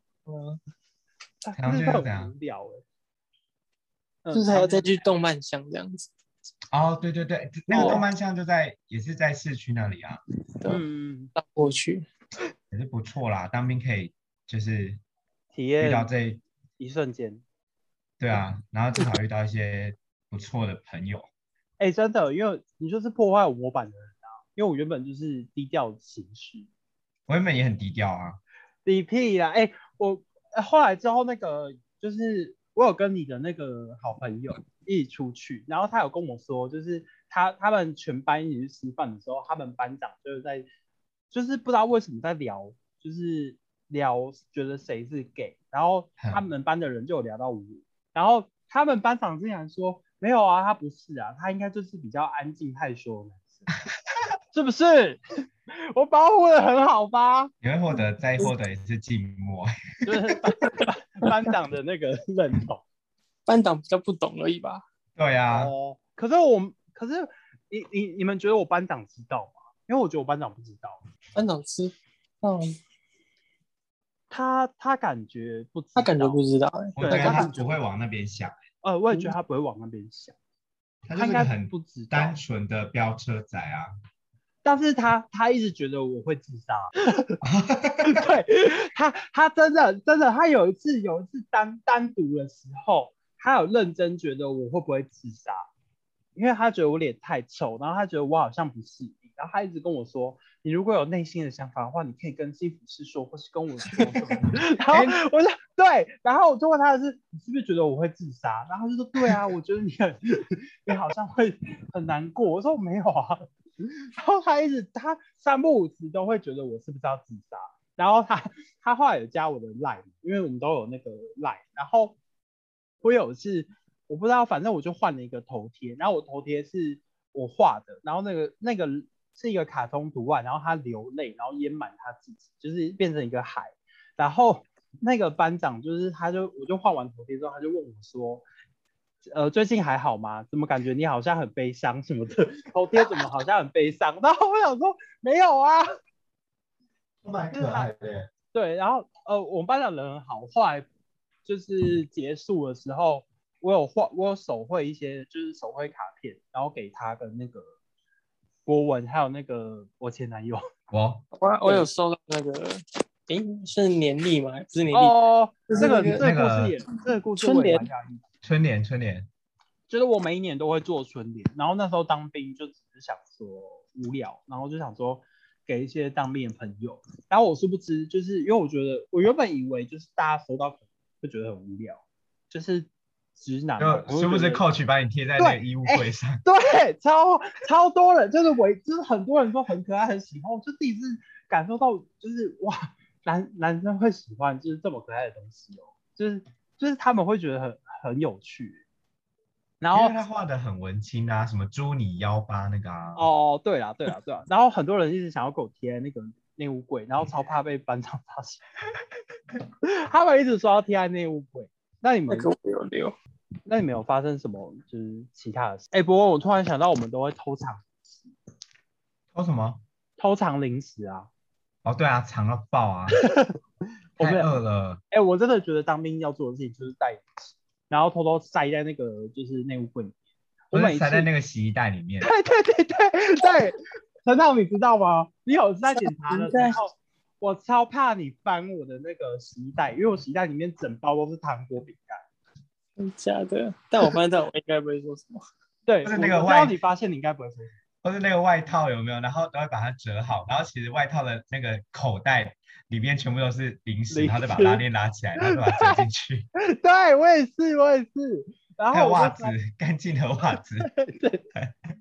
嗯，台湾真真的的很这样无聊欸哎、就是还要再去去动漫乡这样子。哦，对对对，那哦个动漫巷就在，也是在市区那里啊，嗯到过去，也是不错啦。当兵可以就是体遇到验这，一瞬间。对啊，然后至少遇到一些不错的朋友。哎、真的，因为你就是破坏我模板的人啊。因为我原本就是低调行事，我原本也很低调啊，你屁啦！哎、我呃后来之后那个就是我有跟你的那个好朋友一起出去，然后他有跟我说，就是他他们全班一起去吃饭的时候，他们班长就是在就是不知道为什么在聊，就是聊觉得谁是 gay，然后他们班的人就有聊到我，然后他们班长竟然说没有啊，他不是啊，他应该就是比较安静害羞的男生。 是不是？ 我保护的很好吧？你会获得再获得一次静默。 就是班班长的那个认同。班长比较不懂而已吧。对啊，哦，可是我们，可是你你你们觉得我班长知道吗？因为我觉得我班长不知道，班长吃，嗯，他他感觉不知道，他感觉不知道、欸，我觉对得他他们不会往那边想，呃，我也觉得他不会往那边想，他他就是应个该很不知道单，纯的飙车仔啊。但是他他一直觉得我会自杀，对他他真的真的，他有一次有一次单单独的时候，他有认真觉得我会不会自杀，因为他觉得我脸太臭，然后他觉得我好像不适应，然后他一直跟我说，你如果有内心的想法的话，你可以跟幸福师说，或是跟我说什么。然后我说对，然后我就问他的是，你是不是觉得我会自杀？然后他就说对啊，我觉得你很 你好像会很难过。我说没有啊。 然后他一直他三不五时都会觉得我是不是要自杀，然后他他后来有加我的 line，因为我们都有那个 line，然后我有是我不知道，反正我就换了一个头贴，然后我头贴是我画的，然后那个那个是一个卡通图案，然后他流泪，然后淹满他自己，就是变成一个海，然后那个班长就是他就我就画完头贴之后，他就问我说。呃，最近还好吗？怎么感觉你好像很悲伤什么的？头贴怎么好像很悲伤？ 然后我想说没有啊，蛮可爱的。对，然后呃，我们班长人很好，后来就是结束的时候，我有画，我有手绘一些就是手绘卡片，然后给他的那个博文，还有那个我前男友。我我我有收到那个，诶、是年历吗？不是年历，哦，这个就是这那个个故事也，这个故事我春也联蛮讶异的，春联，春联，就是我每一年都会做春联，然后那时候当兵就只是想说无聊，然后就想说给一些当兵的朋友，然后我殊不知，就是因为我觉得我原本以为就是大家收到可能会觉得很无聊，就是直男嘛，我就殊不觉知得 coach 把你贴在那个衣物哎柜上。对超超多人，就是我就是很多人说很可爱很喜欢，我就第一次感受到就是哇，男男生会喜欢就是这么可爱的东西哦，就是就是他们会觉得很很有趣，然因后为他画的很文青啊，什么猪你幺八那个啊。哦，对啦，对啦，对啦。然后很多人一直想要给我贴那个内务柜，嗯然后超怕被班长发现。 他们一直说要贴在内务柜。那你那们，个我有留。那你们有发生什么就是其他的事？哎，不过我突然想到，我们都会偷藏说什么？偷藏零食啊。哦，对啊，藏到爆 啊！我太们饿了，哎，我真的觉得当兵要做的事情就是带零食，然后偷偷塞在那个就是内务柜里面。我我每是次塞在那个洗衣袋里面。对对对对 对，陈浩，你知道吗？你有一次在检查的时候，我超怕你翻我的那个洗衣袋，因为我洗衣袋里面整包都是糖果饼干。真假的？但我班长我应该不会说什么。对，就是那个我我知外道你发现，你应该不会说。或是那个外套有没有？然后都会把它折好，然后其实外套的那个口袋里面全部都是零食，零然后再把食拉链拉起来，然后再把它折进去。对我也是，我也是。然还有后我袜就子，干净的袜子。